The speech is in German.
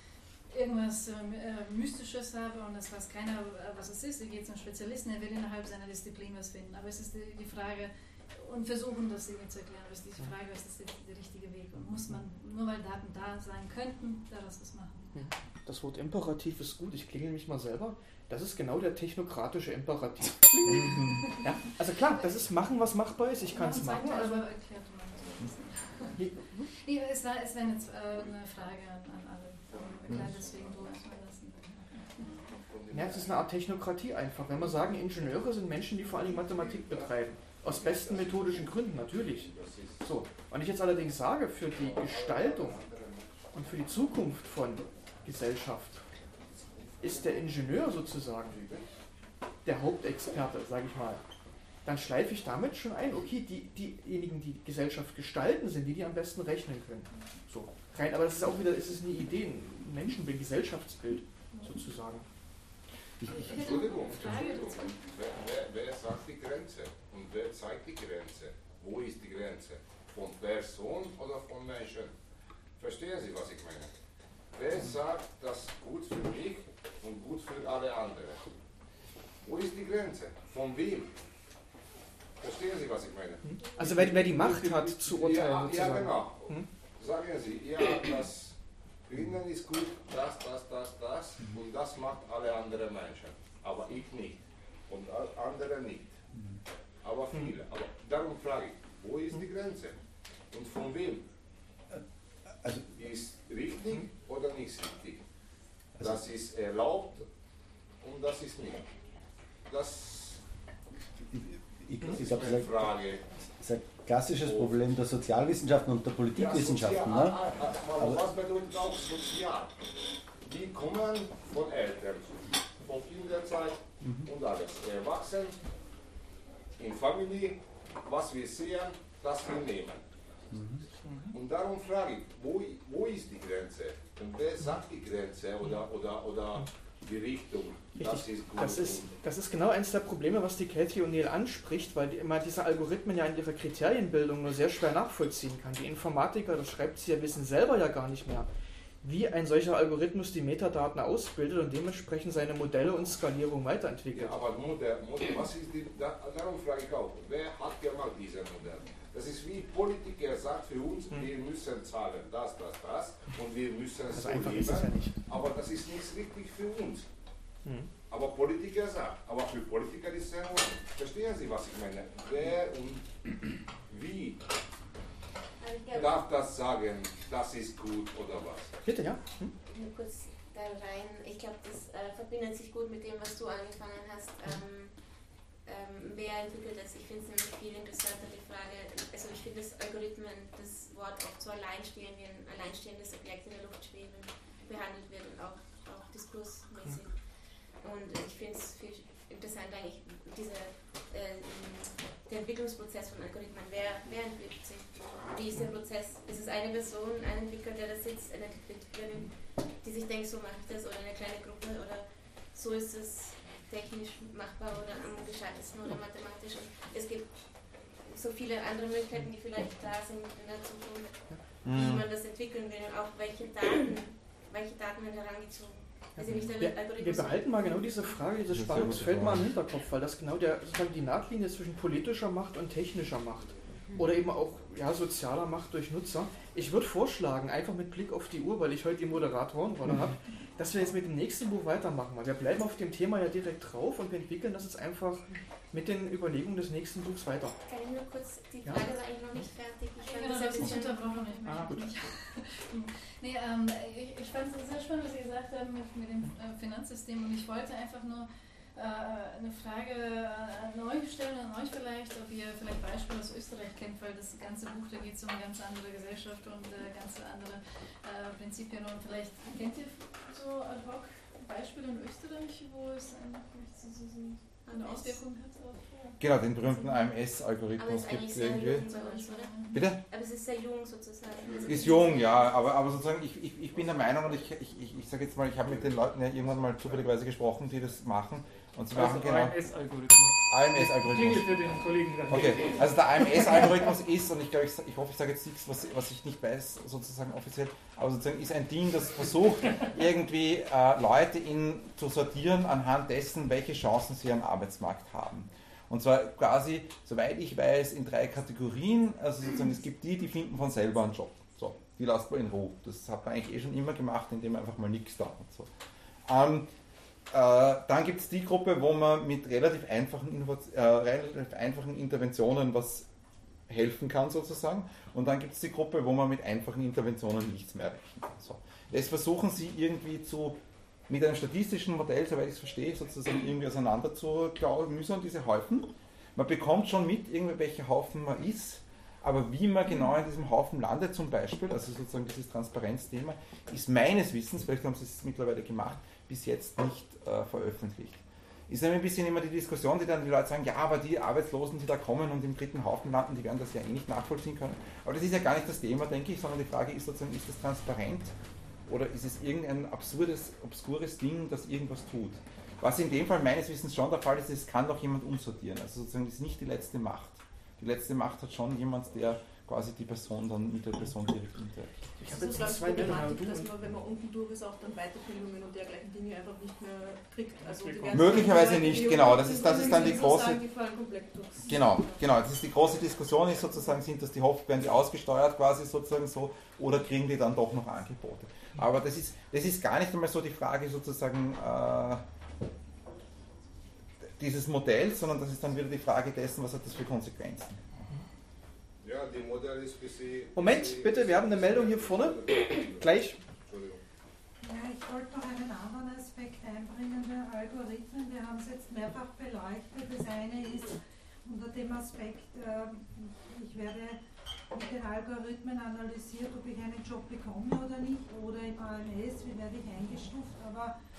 irgendwas ähm, äh, Mystisches habe und das weiß keiner, äh, was es ist, er geht zum Spezialisten, er will innerhalb seiner Disziplin was finden. Aber es ist die, die Frage, und versuchen das irgendwie zu erklären, aber es ist die Frage, ist das jetzt der richtige Weg? Und muss man, nur weil Daten da sein könnten, daraus was machen? Das Wort Imperativ ist gut, ich klingel mich mal selber. Das ist genau der technokratische Imperativ. ja, also klar, das ist machen, was machbar ist, ich kann es machen, Sagt er, aber aber erklärt man das. Nee, es war, es war jetzt äh, eine Frage an, an alle. Klar, deswegen du erstmal lassen. ja, es ist eine Art Technokratie einfach. Wenn wir sagen, Ingenieure sind Menschen, die vor allem Mathematik betreiben. Aus besten methodischen Gründen, natürlich. So, wenn ich jetzt allerdings sage, für die Gestaltung und für die Zukunft von Gesellschaft ist der Ingenieur sozusagen der Hauptexperte, sage ich mal. Dann schleife ich damit schon ein, okay, die, diejenigen, die die Gesellschaft gestalten, sind die, die am besten rechnen können. So, rein, aber das ist auch wieder, es ist eine Idee, ein Menschenbild, Gesellschaftsbild sozusagen. Ich hätte noch Entschuldigung, eine Frage Entschuldigung. dazu. Wer, wer, wer sagt die Grenze? Und wer zeigt die Grenze? Wo ist die Grenze? Von Person oder von Menschen? Verstehen Sie, was ich meine? Wer sagt, das ist gut für mich und gut für alle anderen? Wo ist die Grenze? Von wem? Verstehen Sie, was ich meine? Also wer, wer die Macht hat zu urteilen ja, sozusagen. Hm? Ja, genau. Sagen Sie, ja, das Gründen ist gut, das, das, das, das und das macht alle anderen Menschen. Aber ich nicht und all- andere nicht. Aber viele. Aber darum frage ich, wo ist die Grenze? Und von wem? Also- ist richtig oder nicht richtig? Das ist erlaubt und das ist nicht. Das Ich, ich ist glaube, eine das Frage. ist ein klassisches Problem der Sozialwissenschaften und der Politikwissenschaften. Ne? Ja, sozial. Ah, ah, Aber- Aber was bedeutet auch sozial? Die kommen von Eltern, von Kinderzeit und alles. Erwachsen, in Familie, was wir sehen, das wir nehmen. Und darum frage ich, wo, wo ist die Grenze? Und wer sagt die Grenze oder, oder, oder die Richtung? Das Richtig. ist gut. Das ist, und- das ist genau eines der Probleme, was die Cathy O'Neill anspricht, weil die immer diese Algorithmen ja in ihrer Kriterienbildung nur sehr schwer nachvollziehen kann. Die Informatiker, das schreibt sie ja, wissen selber ja gar nicht mehr, wie ein solcher Algorithmus die Metadaten ausbildet und dementsprechend seine Modelle und Skalierung weiterentwickelt. Ja, aber Mutter, Mutter, was ist die, da, darum frage ich auch, wer hat gemacht diese Modell? Das ist wie Politiker sagt für uns, Hm. wir müssen zahlen, das, das, das und wir müssen Das so Also einfach leben, ist es ja nicht. Hm. aber das ist nicht richtig für uns. Aber Politiker sagt, aber für Politiker ist es ja normal. Verstehen Sie, was ich meine? Wer und wie Aber ich glaube, darf das sagen, das ist gut oder was? Bitte, ja? Hm? nur kurz da rein. Ich glaube, das äh, verbindet sich gut mit dem, was du angefangen hast. Ähm, ähm, wer entwickelt das? Ich finde es nämlich viel interessanter, die Frage. Also, ich finde, dass Algorithmen das Wort oft so alleinstehend, wie ein alleinstehendes Objekt in der Luft schweben, behandelt wird und auch, auch diskursmäßig. Und ich finde es viel interessanter, eigentlich, diese, äh, der Entwicklungsprozess von Algorithmen. Wer, wer entwickelt sich? Wie ist der Prozess? Ist es eine Person, ein Entwickler, der da sitzt, eine Entwicklerin, die sich denkt, so mache ich das, oder eine kleine Gruppe, oder so ist es technisch machbar oder am gescheitesten oder mathematisch. Und es gibt so viele andere Möglichkeiten, die vielleicht da sind in der Zukunft, Mhm. wie man das entwickeln will und auch welche Daten, welche Daten werden herangezogen. Also nicht der Wir, Algorithmus. wir behalten mal genau diese Frage, Das dieses ist eine gute Spannungsfeld mal im Frage. Hinterkopf, weil das genau der, sozusagen die Nahtlinie zwischen politischer Macht und technischer Macht oder eben auch ja, sozialer Macht durch Nutzer. Ich würde vorschlagen, einfach mit Blick auf die Uhr, weil ich heute die Moderatorenrolle habe, dass wir jetzt mit dem nächsten Buch weitermachen. Weil wir bleiben auf dem Thema ja direkt drauf und wir entwickeln das jetzt einfach mit den Überlegungen des nächsten Buchs weiter. Kann ich nur kurz, die Ja. Frage war eigentlich noch nicht fertig. Ich fand Genau, das du hast ein mich bisschen unterbrochen. Ich Ah, möchte gut. nicht. nee, ähm, ich, ich fand es sehr spannend, was Sie gesagt haben mit, mit dem äh, Finanzsystem und ich wollte einfach nur äh, eine Frage äh, an euch stellen, an euch vielleicht, ob ihr vielleicht Beispiele aus Österreich kennt, weil das ganze Buch, da geht es um eine ganz andere Gesellschaft und äh, ganz andere äh, Prinzipien und vielleicht kennt ihr so ad hoc Beispiele in Österreich, wo es einfach so, so, so eine Auswirkung hat auf... Genau, den berühmten Aber es AMS-Algorithmus ist gibt eigentlich es sehr irgendwie. jung bei uns, oder? Bitte? Aber es ist sehr jung sozusagen. Also Ist jung, ja, aber, aber sozusagen, ich, ich, ich bin der Meinung, und ich, ich, ich, ich sage jetzt mal, ich habe mit den Leuten ja irgendwann mal zufälligerweise gesprochen, die das machen. Und sie machen Also genau AMS-Algorithmus. AMS-Algorithmus. Jingle für den Kollegen da Okay, also der AMS-Algorithmus ist, und ich glaube, ich, sa- ich hoffe, ich sage jetzt nichts, was, was ich nicht weiß, sozusagen offiziell, aber sozusagen ist ein Ding, das versucht, irgendwie äh, Leute in, zu sortieren anhand dessen, welche Chancen sie am Arbeitsmarkt haben. Und zwar quasi, soweit ich weiß, in drei Kategorien. Also sozusagen, es gibt die, die finden von selber einen Job. So, die lasst man in Ruhe. Das hat man eigentlich eh schon immer gemacht, indem man einfach mal nichts da und so. Ähm, äh, dann gibt es die Gruppe, wo man mit relativ einfachen, Innovat- äh, relativ einfachen Interventionen was helfen kann, sozusagen. Und dann gibt es die Gruppe, wo man mit einfachen Interventionen nichts mehr erreichen kann. So. Das versuchen sie irgendwie zu, mit einem statistischen Modell, soweit ich es verstehe, sozusagen irgendwie auseinander zu müssen, diese Haufen. Man bekommt schon mit, irgendwie, welcher Haufen man ist. Aber wie man genau in diesem Haufen landet zum Beispiel, also sozusagen dieses Transparenzthema, ist meines Wissens, vielleicht haben sie es mittlerweile gemacht, bis jetzt nicht äh, veröffentlicht. Ist nämlich ein bisschen immer die Diskussion, die dann die Leute sagen, ja, aber die Arbeitslosen, die da kommen und im dritten Haufen landen, die werden das ja eh nicht nachvollziehen können. Aber das ist ja gar nicht das Thema, denke ich, sondern die Frage ist sozusagen, ist das transparent oder ist es irgendein absurdes, obskures Ding, das irgendwas tut? Was in dem Fall meines Wissens schon der Fall ist, es kann doch jemand umsortieren. Also sozusagen das ist nicht die letzte Macht. Die letzte Macht hat schon jemand, der quasi die Person dann mit der Person direkt interagiert. Ich Das habe ist sozusagen jetzt noch die zwei Bilder, aber Problematik, du dass und man, wenn man unten durch ist, auch dann Weiterbildungen und dergleichen Dinge einfach nicht mehr kriegt. Also die ganzen Möglicherweise Dinge, nicht, die genau, das ist- das unten ist dann die sozusagen, große- Die fallen komplett durchs. Genau, genau. Das ist die große Diskussion ist sozusagen, sind das die Hoff, werden die ausgesteuert quasi sozusagen so oder kriegen die dann doch noch Angebote? Aber das ist, das ist gar nicht einmal so die Frage sozusagen äh, dieses Modells, sondern das ist dann wieder die Frage dessen, was hat das für Konsequenzen. Ja, die Modell ist bis sie. Moment, bitte, wir haben eine Meldung hier vorne. Gleich. Entschuldigung. Ja, ich wollte noch einen anderen Aspekt einbringen der Algorithmen. Wir haben es jetzt mehrfach beleuchtet. Das eine ist unter dem Aspekt, ähm, ich werde mit den Algorithmen analysiert, ob ich einen Job bekomme oder nicht, oder im AMS, wie werde ich eingestuft. Aber